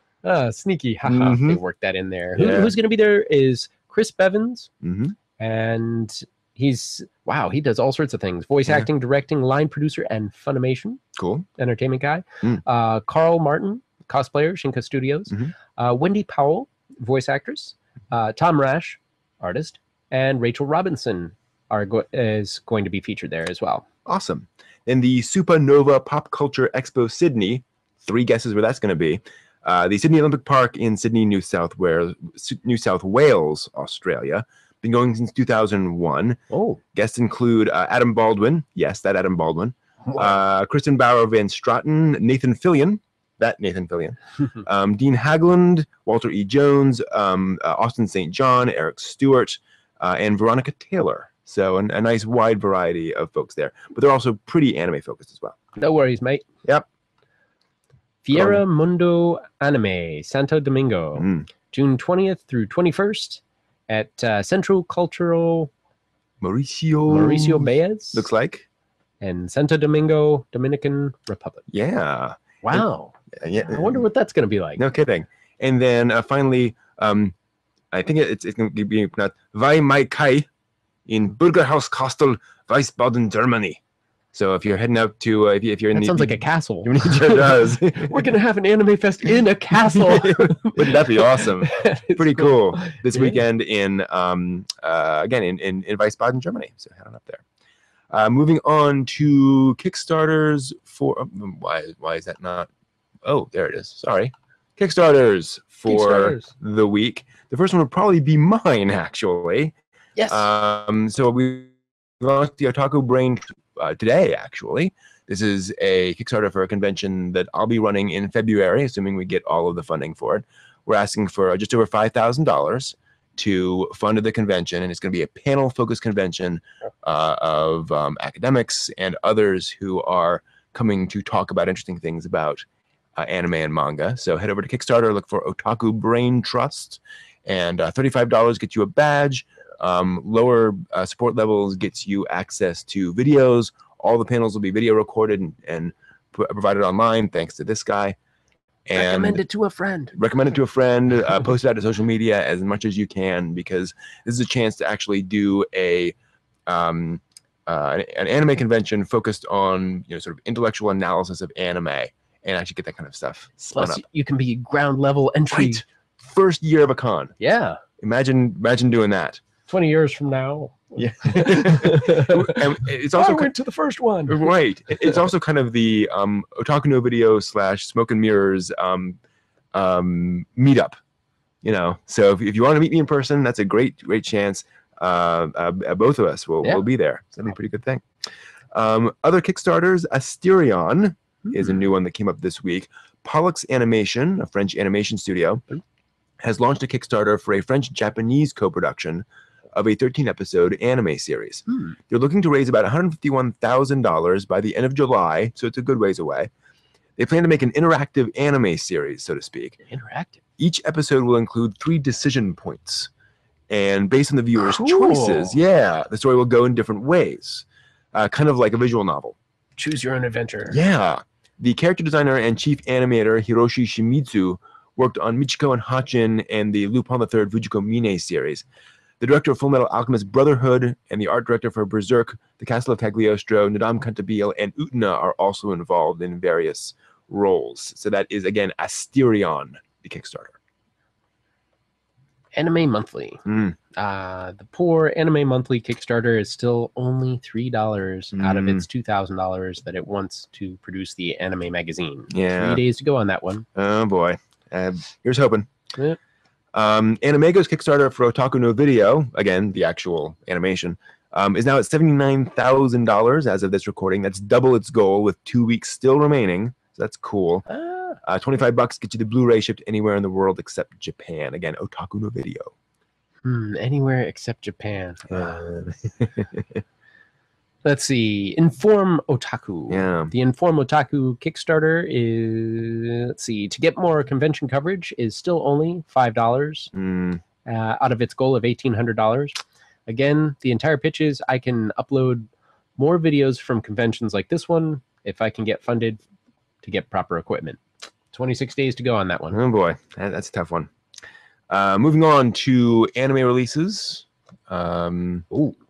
Ah, sneaky. Haha. Mhm. They worked that in there. Who, Who's going to be there is Chris Bevins. hmm and he's wow he does all sorts of things voice Yeah. acting directing line producer and funimation Cool. entertainment guy Mm. uh, carl martin cosplayer shinka studios Mhm. uh, wendy powell voice actress uh, tom rash artist and rachel robinson are go- is going to be featured there as well Awesome. Then the Supernova Pop Culture Expo Sydney. Three guesses where that's going to be. Uh, the Sydney Olympic Park in Sydney, New South Wales, New South Wales, Australia. Been going since 2001. oh Guests include uh, Adam Baldwin. Yes, that Adam Baldwin. Uh, Kristen Bauer Van Straten, Nathan Fillion. That Nathan Fillion. um, Dean Haglund, Walter E. Jones, um, uh, Austin St. John, Eric Stewart, uh, and Veronica Taylor. So an, a nice wide variety of folks there, but they're also pretty anime focused as well. no worries mate Yep. Fiera Mundo Anime, Santo Domingo, Mm. June 20th through 21st at uh, Central Cultural Mauricio. Mauricio Baez Looks like. and Santo Domingo, Dominican Republic. Yeah. Wow. Yeah. I wonder what that's going to be like. No kidding. And then uh, finally, um, I think it's, it's going to be pronounced Vai Mai Kai in Bürgerhaus Kastel, Wiesbaden, Germany. So if you're heading up to, uh, if, you, if you're in That the. sounds like a castle. it does. We're going to have an anime fest in a castle. Wouldn't that be awesome? It's Pretty cool. This Yeah. weekend in, um, uh, again, in, in, in Wiesbaden, Germany. So head on up there. Uh, moving on to Kickstarters for, um, why, why is that not? Oh, there it is. Sorry. Kickstarters for Kickstarters. the week. The first one would probably be mine, actually. Yes. Um, so we launched the Otaku Brain uh, today, actually. This is a Kickstarter for a convention that I'll be running in February, assuming we get all of the funding for it. We're asking for just over $5,000 to fund the convention, and it's going to be a panel focused convention uh, of um, academics and others who are coming to talk about interesting things about uh, anime and manga. So head over to Kickstarter, look for Otaku Brain Trust, and uh, $35 gets you a badge. Um, lower uh, support levels gets you access to videos. All the panels will be video recorded and, and provided online, thanks to this guy. And Recommend it to a friend. recommend it to a friend uh, post it out to social media as much as you can because this is a chance to actually do a um, uh, an, an anime convention focused on you know sort of intellectual analysis of anime and actually get that kind of stuff Plus, you can be ground level entry. Right. First year of a con. Yeah. Imagine imagine doing that. 20 years from now. Yeah. And it's also went to the first one. right. It's also kind of the um, Otaku no video slash Smoke and Mirrors um, um, meetup. You know, so if, if you want to meet me in person, that's a great great chance. Uh, uh, both of us will Yeah. will be there. So that'd be a pretty good thing. Um, other Kickstarters, Asterion is a Hmm. new one that came up this week. Pollux Animation, a French animation studio, Hmm. has launched a Kickstarter for a French Japanese co production of a 13 episode anime series. Hmm. They're looking to raise about $151,000 by the end of July, so it's a good ways away. They plan to make an interactive anime series, so to speak. Interactive. Each episode will include three decision points. And based on the viewer's Cool. choices, yeah, the story will go in different ways, uh, kind of like a visual novel. Choose your own adventure. Yeah. The character designer and chief animator Hiroshi Shimizu worked on Michiko and Hatchin and the Lupin the Third Fujiko Mine series. The director of Full Metal Alchemist Brotherhood and the art director for Berserk, The Castle of Cagliostro, Nodame Cantabile, and Utena are also involved in various roles. So that is again Asterion, the Kickstarter. Anime Monthly. Mm. Uh, the poor Anime Monthly Kickstarter is still only three dollars out of Mm. its two thousand dollars that it wants to produce the anime magazine. Yeah. Three days to go on that one. Oh boy. Uh, here's hoping. Yeah. Um, AnimEigo's Kickstarter for Otaku no Video, again, the actual animation, um, is now at $79,000 as of this recording. That's double its goal with two weeks still remaining So that's cool. Ah, Uh, 25 bucks get you the Blu-ray shipped anywhere in the world except Japan. Again, Otaku no Video. hmm, anywhere except Japan. Uh, Let's see. Inform Otaku. yeah. The Inform Otaku Kickstarter is let's see. To get more convention coverage is still only five dollars Mm, uh, out of its goal of eighteen hundred dollars. Again, the entire pitch is I can upload more videos from conventions like this one if I can get funded to get proper equipment. Twenty six days to go on that one. oh boy, that's a tough one. Uh, moving on to anime releases. Um, Ooh,